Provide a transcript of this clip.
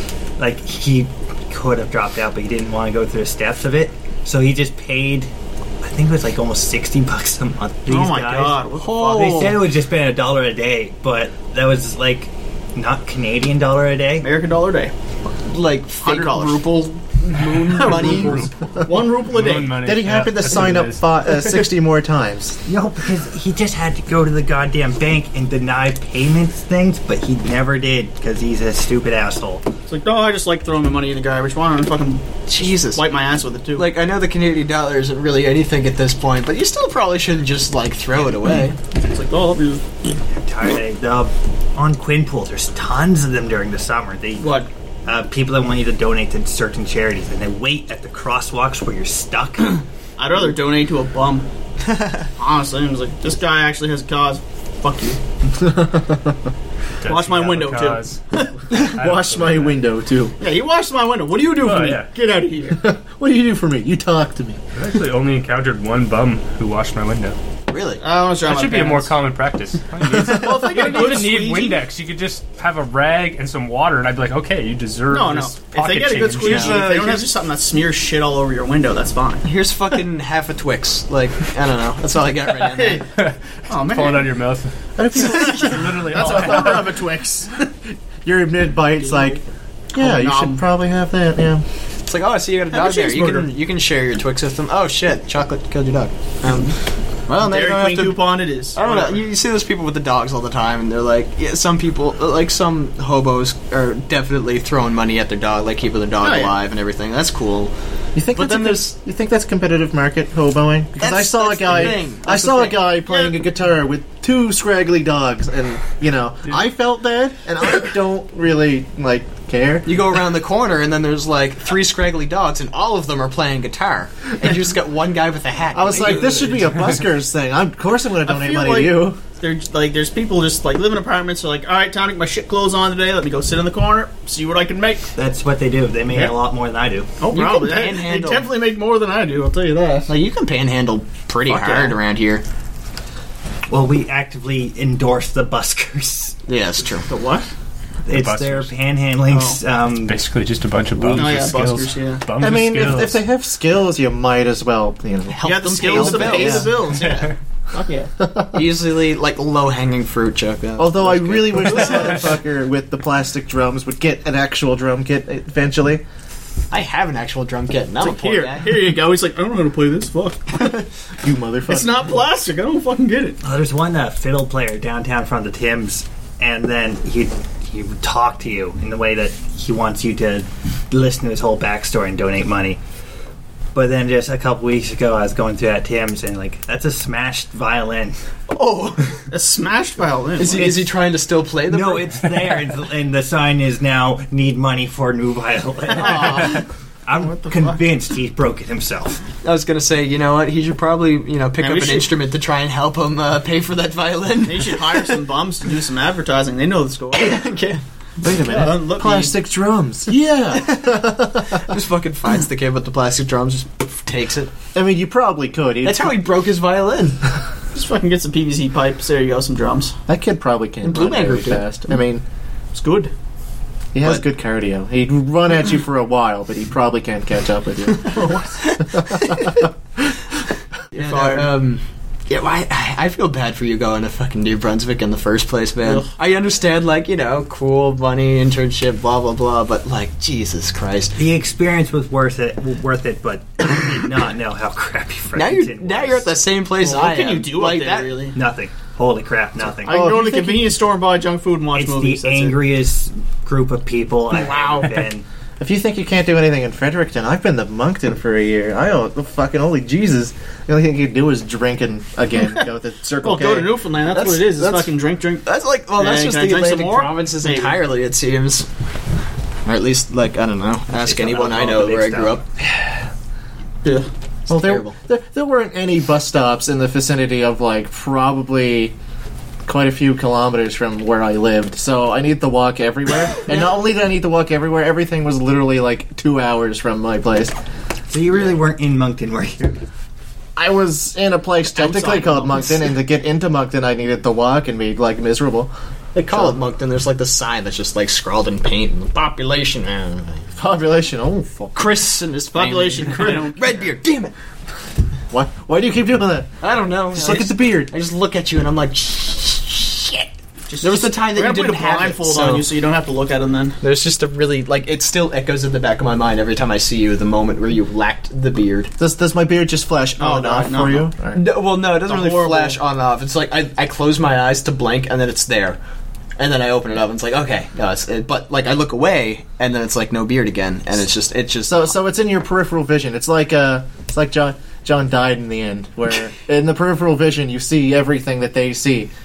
Like he could have dropped out, but he didn't want to go through the steps of it. So he just paid. I think it was like almost sixty bucks a month. to These Oh my guys. god. What the Oh. fuck? They said it would just been a dollar a day, but that was like not Canadian dollar a day. American dollar a day. like fake Hundred dollars. ruble moon money. One ruble a Moon money, Then he yeah, happened to that's sign up what it is. fi- uh, 60 more times. No, because he just had to go to the goddamn bank and deny payments things, but he never did because he's a stupid asshole. It's like, no, I just like throwing my money in the garbage. Why don't I fucking Jesus. wipe my ass with it too? Like I know the Canadian dollar isn't really anything at this point, but you still probably shouldn't just like throw it away. it's like, oh, I'll be- I'm tired of the on Quinpool. There's tons of them during the summer. They what? uh, people that want you to donate to certain charities, and they wait at the crosswalks where you're stuck. I'd rather donate to a bum. Honestly, I was like, this guy actually has a cause. Fuck you. Watch my window, too. too. Wash my window, too. Yeah, you washed my window. What do you do for Oh, me? yeah. Get out of here. What do you do for me? You talk to me. I actually only encountered one bum who washed my window. Really? I want to try That my should be a more pants. common practice. Well, if I get a You good wouldn't need squeegee- Windex. You could just have a rag and some water, and I'd be like, okay, you deserve No, no. this If pocket they get a good change. squeegee, Yeah. if they don't have just something that smears shit all over your window, that's fine. Here's fucking half a Twix. Like I don't know. That's all I got right now. man. Oh man, Fall it out of your mouth. How do people Literally, all I thought of a Twix? Your mid bite's like, yeah, Oh, you nom. should probably have that, yeah. It's like oh, I see you got a dog a there. You can cheeseburger. you can share your Twix with them. Oh shit, chocolate killed your dog. Um, well, now you Dairy don't have Queen to coupon it is. I don't know. You, you see those people with the dogs all the time, and they're like, yeah, some people, like some hobos, are definitely throwing money at their dog, like keeping their dog Oh, yeah. alive and everything. That's cool. You think But that's then a good- there's- you think that's competitive market hoboing? Because I That's- saw a that's the guy thing. I That's saw the a thing. guy playing a guitar with two scraggly dogs and you know, I felt bad and I don't really like care. You go around the corner, and then there's like three scraggly dogs, and all of them are playing guitar, and you just got one guy with a hat. I was like, this should be a buskers thing. I'm, of course I'm going to donate feel money like- to you. They're like, there's people just like live in apartments. They're like, all right, time to get my shit clothes on today. Let me go sit in the corner, see what I can make. That's what they do. They make Yeah. a lot more than I do. Oh, You probably. can They, they panhandle. definitely make more than I do. I'll tell you that. like you can panhandle pretty Fuck hard yeah. around here. Well, we actively endorse the buskers. Yeah, that's true. But what? it's their panhandling. Um, Basically, just a bunch of bums Oh, with yeah, skills. buskers, yeah. Bums I with mean, if, skills. if they have skills, you might as well, you know. Help You got the them skills pay to the pay the bills. bills. Yeah. Fuck yeah. Easily like low hanging fruit, Chuck. That- Although I that's good. really wish this motherfucker with the plastic drums would get an actual drum kit eventually. I have an actual drum kit. And I'm a poor Here, guy. here you go. He's like, I don't know how to play this. Fuck. You motherfucker. It's not plastic. I don't fucking get it. Well, there's one uh, fiddle player downtown front of the Tim's, and then he he would talk to you in the way that he wants you to listen to his whole backstory and donate money. But then just a couple weeks ago, I was going through that Tim's and like that's a smashed violin. Oh, A smashed violin. is he, is he trying to still play them? No, it's there, and, and the sign is now need money for new violin. I'm convinced he's broken himself. I was gonna say, you know what? He should probably, you know, pick Man, up we an should- instrument to try and help him uh, pay for that violin. They should hire some bums to do some advertising. They know the score. okay. Wait a minute. Yeah, look, you- plastic drums. Yeah. Just fucking finds the kid with the plastic drums, just takes it. I mean, you probably could. He'd That's how he broke his violin. Just fucking get some PVC pipes. There you go, some drums. That kid probably can't Blue run Man very Group did. fast. I mean, It's good. he has But- good cardio. He'd run at you for a while, but he probably can't catch up with you. Yeah, fired. no, um, yeah, why? I I feel bad for you going to fucking New Brunswick in the first place, man. Ugh. I understand, like you know, cool money, internship, blah blah blah, but like Jesus Christ, The experience was worth it. Worth it, but you did not know how crappy now Fredericton you're was. now you're at the same place Well, I what can am. you do up like there, that? really? nothing. Holy crap, nothing. I can Oh, go you to the think convenience store and buy junk food and watch it's movies. the that's it. angriest group of people I've Wow. ever been. If you think you can't do anything in Fredericton, I've been to Moncton for a year. I don't the fucking holy Jesus. The only thing you can do is drink and again go to Circle Well, K. go to Newfoundland. That's, That's- what it is. It's that's- fucking drink, drink. That's like well, that's Hey, just can I the drink some Atlantic more? provinces Maybe. entirely, it seems. Or at least, like I don't know. Ask on anyone I alcohol, know the where I big grew stuff. up. Yeah. Well, there, Terrible. there there weren't any bus stops in the vicinity of like probably quite a few kilometers from where I lived. So I need to walk everywhere. And not only did I need to walk everywhere, everything was literally like 2 hours from my place. So you really weren't in Moncton, were you? I was in a place technically Outside called Moncton. Moncton and to get into Moncton I needed to walk and be like miserable. They call it Moncton. There's like the sign that's just like scrawled in paint. and the population, uh, Population, oh fuck. Chris and his Population, family. I don't Redbeard. Damn it! Why why do you keep doing that? I don't know. Just look at the beard. I just look at you and I'm like, shit. there was the time that We're you gonna put didn't a have it, blindfold so- on you so you don't have to look at them then. There's just a really like it still echoes in the back of my mind every time I see you. The moment where you lacked the beard. Does does my beard just flash Oh, on and no, off no, for no. you? All right. No, well, no, it doesn't The really horrible- flash on and off. It's like I, I close my eyes to blink and then it's there, and then I open it up and it's like okay, no, it's, it, but like I look away and then it's like no beard again, and it's just it's just So so it's in your peripheral vision. It's like uh it's like John John died in the end where in the peripheral vision you see everything that they see.